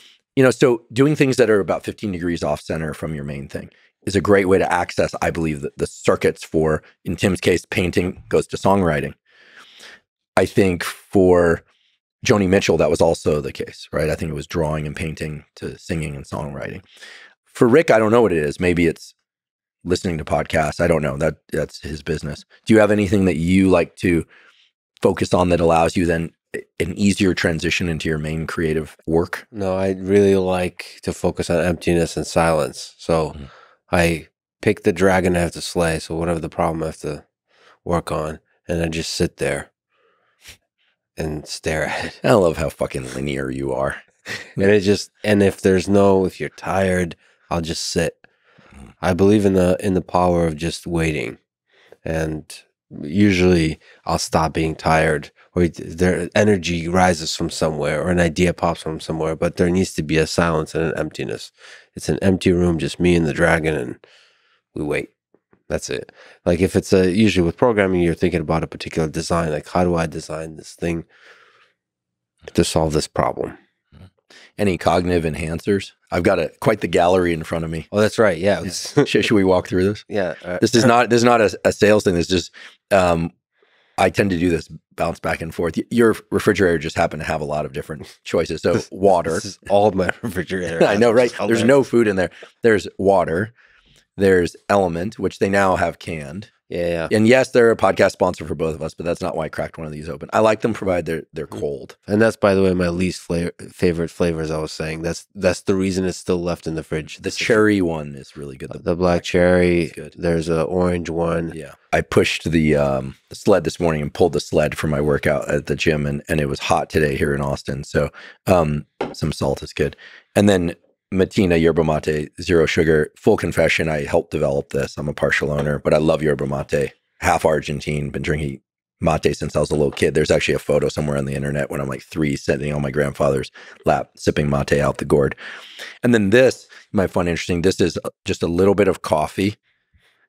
you know, so doing things that are about 15 degrees off center from your main thing is a great way to access, I believe, the, the circuits for, in Tim's case, painting goes to songwriting. I think for Joni Mitchell, that was also the case, right? I think it was drawing and painting to singing and songwriting. For Rick, I don't know what it is. Maybe it's listening to podcasts. I don't know. That that's his business. Do you have anything that you like to focus on that allows you then an easier transition into your main creative work? No, I really like to focus on emptiness and silence. So mm-hmm. I pick the dragon I have to slay. So whatever the problem I have to work on, and I just sit there and stare at it. I love how fucking linear you are. and it just and if there's no if you're tired, I'll just sit. Mm. I believe in the in the power of just waiting. And usually I'll stop being tired or their energy rises from somewhere or an idea pops from somewhere, but there needs to be a silence and an emptiness. It's an empty room, just me and the dragon, and we wait. That's it. Like if it's a usually with programming, you're thinking about a particular design. Like how do I design this thing to solve this problem? Mm-hmm. Any cognitive enhancers? I've got a quite the gallery in front of me. Oh, that's right. Yeah. should, should, we walk through this? Yeah. Uh, this is not this is not a, a sales thing. This is just um, I tend to do this bounce back and forth. Your refrigerator just happened to have a lot of different choices. So water. This is all my refrigerator. I know, right? There's no food in there. There's water. There's LMNT, which they now have canned. Yeah, yeah. And yes, they're a podcast sponsor for both of us, but that's not why I cracked one of these open. I like them provide they're they're mm. cold. And that's by the way my least flavor, favorite flavors I was saying. That's that's the reason it's still left in the fridge. The cherry one is really good. The, the black, black, cherry. Good. There's a orange one. Yeah. I pushed the um the sled this morning and pulled the sled for my workout at the gym and and it was hot today here in Austin. So um some salt is good. And then Mateina yerba mate, zero sugar. Full confession, I helped develop this. I'm a partial owner, but I love yerba mate. Half Argentine, been drinking mate since I was a little kid. There's actually a photo somewhere on the internet when I'm like three, sitting on my grandfather's lap, sipping mate out the gourd. And then this, might find interesting. This is uh, just a little bit of coffee